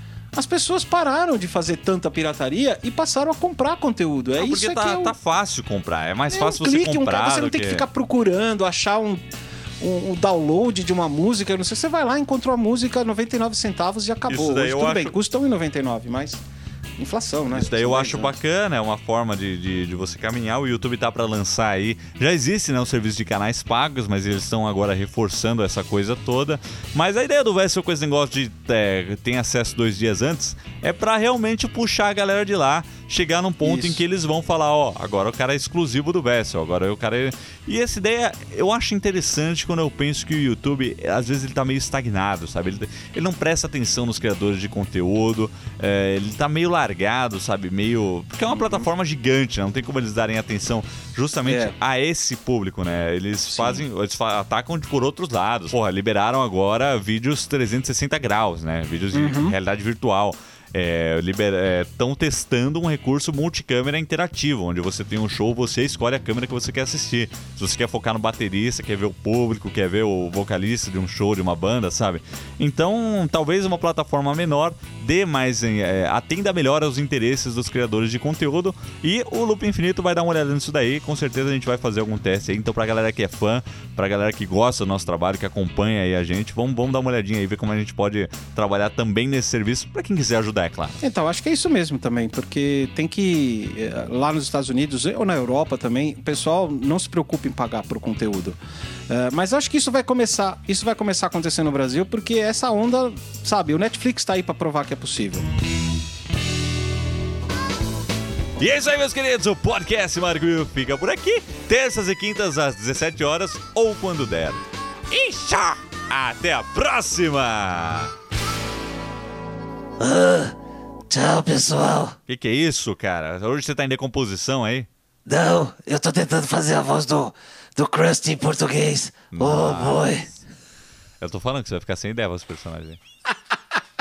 as pessoas pararam de fazer tanta pirataria e passaram a comprar conteúdo. É Não, isso porque é tá, que é o... tá fácil comprar, é mais É fácil um você clique, um comprar cara, você não tem que ficar procurando, achar um, um, um download de uma música, eu não sei, você vai lá, encontrou a música 99 centavos e acabou. Isso Hoje, eu tudo acho- bem, custa 1,99, mas inflação, né? Isso daí eu acho bacana, é uma forma de, de, de você caminhar. O YouTube tá para lançar aí. Já existe né, o serviço de canais pagos, mas eles estão agora reforçando essa coisa toda. Mas a ideia do Vessel com esse negócio de é, tem acesso dois dias antes é para realmente puxar a galera de lá, chegar num ponto Isso. em que eles vão falar: ó, agora o cara é exclusivo do Vessel, agora o cara é. E essa ideia eu acho interessante quando eu penso que o YouTube, às vezes, ele tá meio estagnado, sabe? Ele, ele não presta atenção nos criadores de conteúdo, é, ele tá meio largado, sabe? Meio. Porque é uma plataforma gigante, né? Não tem como eles darem atenção justamente É. a esse público, né? Eles fazem. Eles atacam por outros lados. Porra, liberaram agora vídeos 360 graus, né? Vídeos de realidade virtual. Estão testando um recurso multicâmera interativo, onde você tem um show, você escolhe a câmera que você quer assistir. Se você quer focar no baterista, quer ver o público, quer ver o vocalista de um show, de uma banda, sabe? Então, talvez uma plataforma menor dê mais, é, atenda melhor aos interesses dos criadores de conteúdo. E o Loop Infinito vai dar uma olhada nisso daí. Com certeza a gente vai fazer algum teste aí. Então, pra galera que é fã, pra galera que gosta do nosso trabalho, que acompanha aí a gente, vamos, vamos dar uma olhadinha aí, ver como a gente pode trabalhar também nesse serviço, pra quem quiser ajudar, é claro. Então, acho que é isso mesmo também, porque tem que. eh, Lá nos Estados Unidos ou na Europa também, o pessoal não se preocupa em pagar por conteúdo. Eh, mas acho que isso vai começar. Isso vai começar a acontecer no Brasil, porque essa onda, sabe, o Netflix tá aí pra provar que é possível. E é isso aí, meus queridos. O podcast Marco Will fica por aqui. Terças e quintas às 17 horas ou quando der. Ixá! Até a próxima! Tchau, pessoal. Que que é isso, cara? Hoje você tá em decomposição aí? Não, eu tô tentando fazer a voz do, do Krusty em português. Oh, boy. Eu tô falando que você vai ficar sem ideia esse personagem.